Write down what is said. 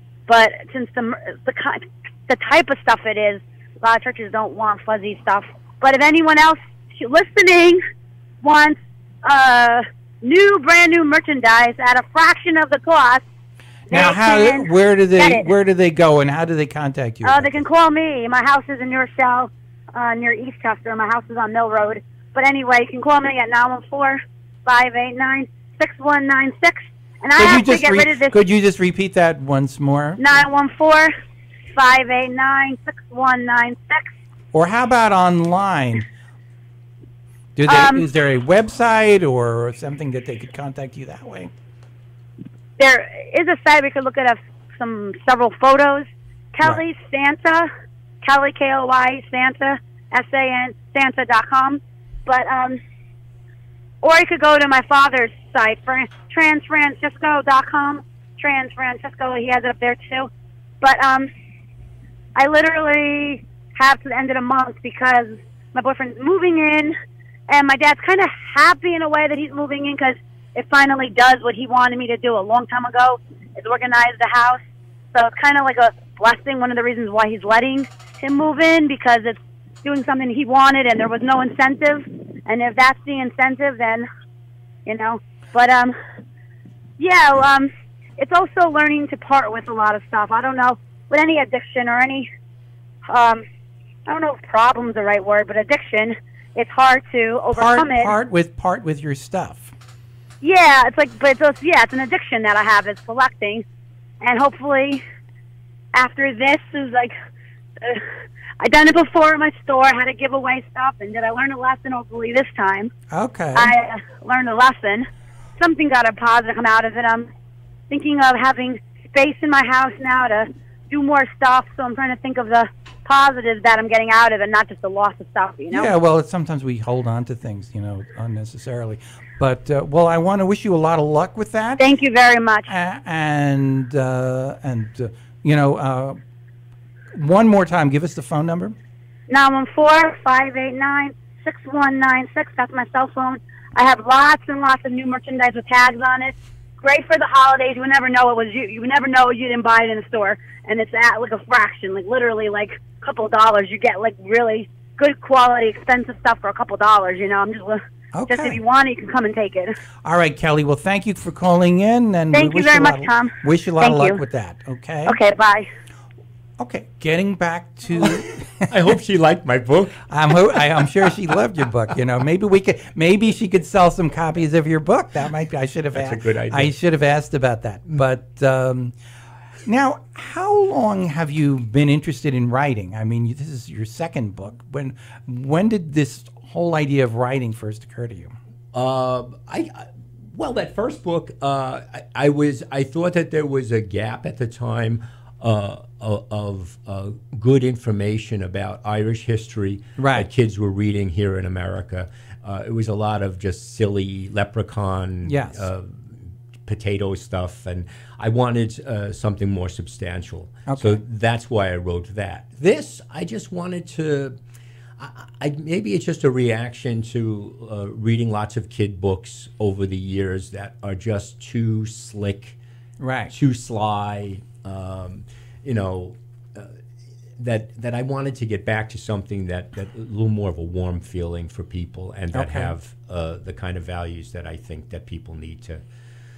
but since the the the type of stuff it is, a lot of churches don't want fuzzy stuff. But if anyone else listening wants uh, new, brand new merchandise at a fraction of the cost, now, how? Where do they? Where do they go, and how do they contact you? Uh, they can call me. My house is in New Rochelle, uh, near Eastchester. My house is on Mill Road. But anyway, you can call me at 914-589-6196. And I could have to get rid of this could you just repeat that once more? 914-589-6196. Or how about online? Do they, Um, is there a website or something that they could contact you that way? There is a site we could look at a, some several photos. Kelly Santa, Kelly K O Y Santa S A N Santa dot com. But um, or you could go to my father's site, Fran- transfrancisco.com. Transfrancisco, he has it up there too. But um, I literally have to the end of the month because my boyfriend's moving in, and my dad's kind of happy in a way that he's moving in because it finally does what he wanted me to do a long time ago, is organize the house. So it's kind of like a blessing. One of the reasons why he's letting him move in because it's doing something he wanted and there was no incentive. And if that's the incentive, then you know. But um, yeah, um, it's also learning to part with a lot of stuff. I don't know with any addiction or any um, I don't know if problem's the right word, but addiction. It's hard to Part, overcome it. part with part with your stuff. Yeah, it's like, but it's yeah, it's an addiction that I have is collecting, and hopefully, after this is like, uh, I done it before at my store. Had to give away stuff, and did I learn a lesson? Hopefully, this time Okay. I uh, learned a lesson. Something got a positive come out of it. I'm thinking of having space in my house now to do more stuff. So I'm trying to think of the positives that I'm getting out of it, not just the loss of stuff. You know. Yeah, well, it's, sometimes we hold on to things, you know, unnecessarily. But uh, well, I want to wish you a lot of luck with that. Thank you very much. A- and uh, and uh, you know, uh, one more time, give us the phone number. Nine one four five eight nine six one nine six. That's my cell phone. I have lots and lots of new merchandise with tags on it. Great for the holidays. You would never know it was you. You would never know you didn't buy it in the store, and it's at like a fraction, like literally like a couple of dollars. You get like really good quality, expensive stuff for a couple of dollars. You know, I'm just uh, just if you want it, you can come and take it. All right, Kelly. Well, thank you for calling in, and Thank we you wish very a much, of- Tom. Wish you a lot Thank of luck you. with that. Okay. Okay, bye. Okay. Getting back to. I hope she liked my book. I'm, ho- I, I'm sure she loved your book. You know, maybe we could, maybe she could sell some copies of your book. That might be. I should have. That's a asked, good idea. I should have asked about that. But um, now, how long have you been interested in writing? I mean, this is your second book. When when did this whole idea of writing first occur to you? Uh, I, I well, that first book, uh, I, I was I thought that there was a gap at the time uh, of uh, good information about Irish history Right. that kids were reading here in America. Uh, it was a lot of just silly leprechaun. Yes. Uh, potato stuff, and I wanted uh, something more substantial. Okay. So that's why I wrote that. This, I just wanted to. I, I, maybe it's just a reaction to uh, reading lots of kid books over the years that are just too slick, Right. too sly. Um, you know, uh, that that I wanted to get back to something that that a little more of a warm feeling for people and that Okay. have uh, the kind of values that I think that people need to